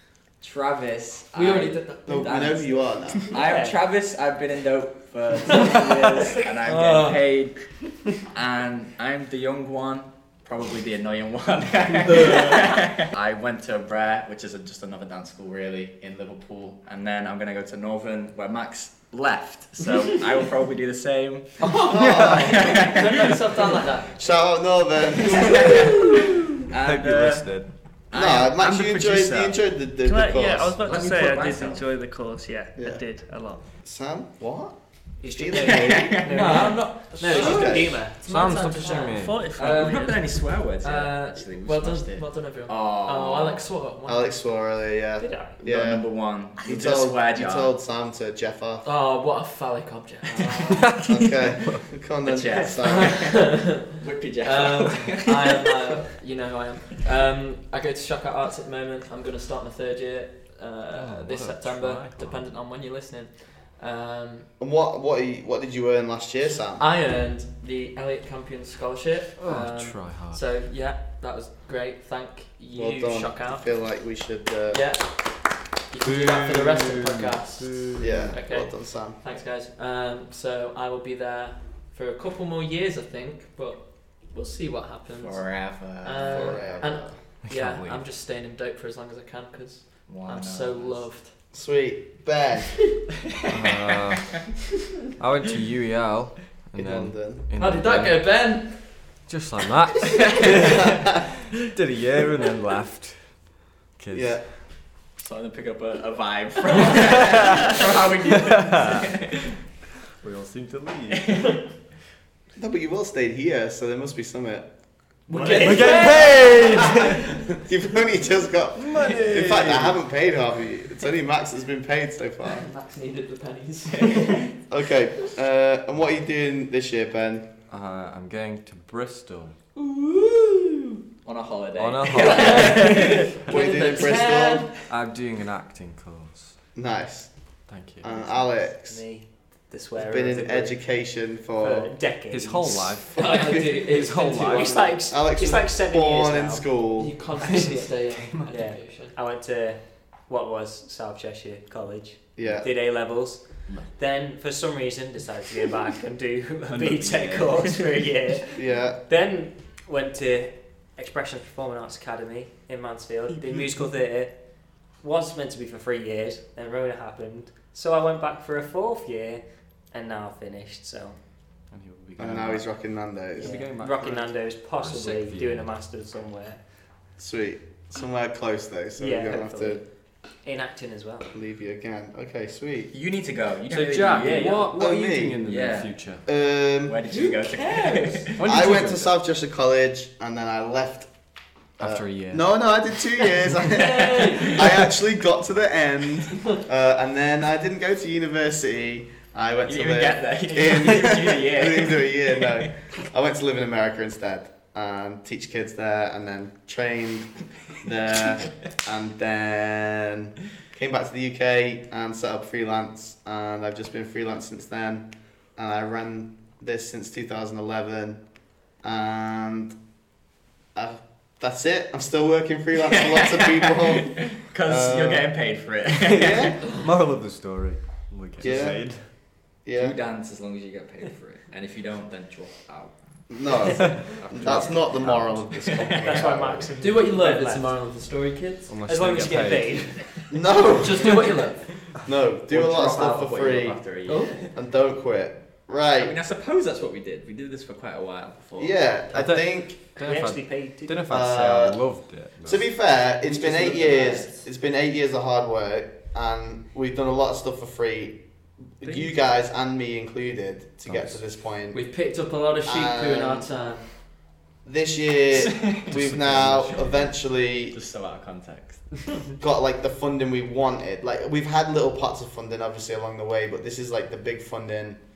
Travis. We I- already did that. No, we know who you are now. I'm Travis. I've been in dope for 20 years, and I'm getting Oh. paid. And I'm the young one, probably the annoying one. I went to Brer, which is a, just another dance school, really, in Liverpool, and then I'm gonna go to Northern, where Max left. So I will probably do the same. Don't let yourself down like that. Shout out Northern. Hope And, you uh, listed. I No, am- Max, I'm the you enjoyed, you producer. enjoyed the, the, Can the I, course. yeah, I was about Let to me say plug I did myself. enjoy the course. Yeah, I Yeah. did a lot. Sam, what? He's Either just- way. No, I'm not. No, it's Oh, okay. humour. It's my Sam, time stop to pushing shine. me. Forty-five. Um, We've not done any swear words yet, Uh, actually. We've well smashed done, it. well done, everyone. Oh, Oh, Alex, what? what- Alex swore earlier, yeah. Did I? you're Yeah. number one. He You just told, swear he jar. told Sam to Jeff off. Oh, what a phallic object. Okay. Come on then, Jeff. Sam. Whip your um, jacket. I am, uh, you know who I am. Um, I go to Shock at Arts at the moment. I'm going to start my third year uh, Oh, this what a September, tripod. dependent on when you're listening. Um, And what, what, are you, what did you earn last year, Sam? I earned the Elliot Campion Scholarship. Oh, um, try hard. so, yeah, that was great. Thank you, Well done. Shock I Out. feel like we should. Uh, Yeah. You can do that for the rest of the podcast. yeah. Okay. Well done, Sam. Thanks, guys. Um, so I will be there for a couple more years, I think, but we'll see what happens. Forever. Uh, Forever. and- I can't Yeah, believe. I'm just staying in dope for as long as I can because Why I'm not? so loved. Sweet. Ben Uh, I went to UEL in and then London. in How did that London. go, Ben? Just like that. Did a year and then left. 'Cause- Yeah. Starting to pick up a, a vibe from, from how we do things. We all seem to leave. No, but you've all stayed here, so there must be something. We're We're getting getting paid. You've only just got. Money. In fact, I haven't paid half of you. It's only Max that's been paid so far. Max needed the pennies. Okay, uh, and what are you doing this year, Ben? Uh, I'm going to Bristol on a holiday. on a holiday. What are you doing in Bristol? I'm doing an acting course. Nice. Thank you. And Alex has Me, the swearer. been of the in group education for for. decades. His whole life. I do. It's whole been too life. It's long. like Alex it's was like seven years born now. in school. You constantly stay in Yeah. education. I went to what was South Cheshire College. Yeah. Did A levels. Then, for some reason, decided to go back and do a Another BTEC year. course for a year. Yeah. Then went to Expression Performing Arts Academy in Mansfield. Did musical theatre. Was meant to be for three years. Then Rona happened, so I went back for a fourth year, and now finished. So And he will be going And now back. he's rocking Nando's. Is he yeah. going back Rocky for it? Nando's possibly Sick doing view. a master's somewhere Sweet. Somewhere close though, so Yeah, we don't have to in acting as well. leave you again. Okay, sweet. You need to go. You don't So really Jack, do- yeah, yeah. what, what Oh, are you me? doing in the near Yeah. future? Um, Where did you go to? When did I you went go to South Cheshire College and then I left. uh, after a year. No, no, I did two years. I actually got to the end, uh, and then I didn't go to university. I you went didn't to even live get there. You in. didn't even do the I didn't even year. do a year. No, I went to live in America instead and teach kids there, and then trained there, and then came back to the UK and set up freelance, and I've just been freelance since then, and I ran this since 2011, and i that's it. I'm still working freelance for lots of people. Because Uh, you're getting paid for it. yeah, Moral of the story. We get Yeah. paid. You yeah. dance as long as you get paid for it. And if you don't, then drop out. No, that's not the moral of this. company. That's why Max. and Do what you love. Ben It's left. the moral of the story, kids. Unless As they long as you get paid. No, Just do what you love. no. Do a Or lot of drop out stuff for what you love free. After a year. Oh, and don't quit. I mean, Right. I suppose that's what we did. We did this for quite a while before. Yeah, I I don't- think. Don't We know if actually I- paid. didn't don't know if I'd say I loved it. but- To be fair, it's Just been look eight at years. that. It's been eight years of hard work, and we've done a lot of stuff for free, Thank you guys and me included, to get Nice. to this point. we've picked up a lot of sheep poo in our Um, time. this year we've a now bullshit. eventually Just so out of context. got like the funding we wanted. Like we've had little pots of funding obviously along the way, but this is like the big funding,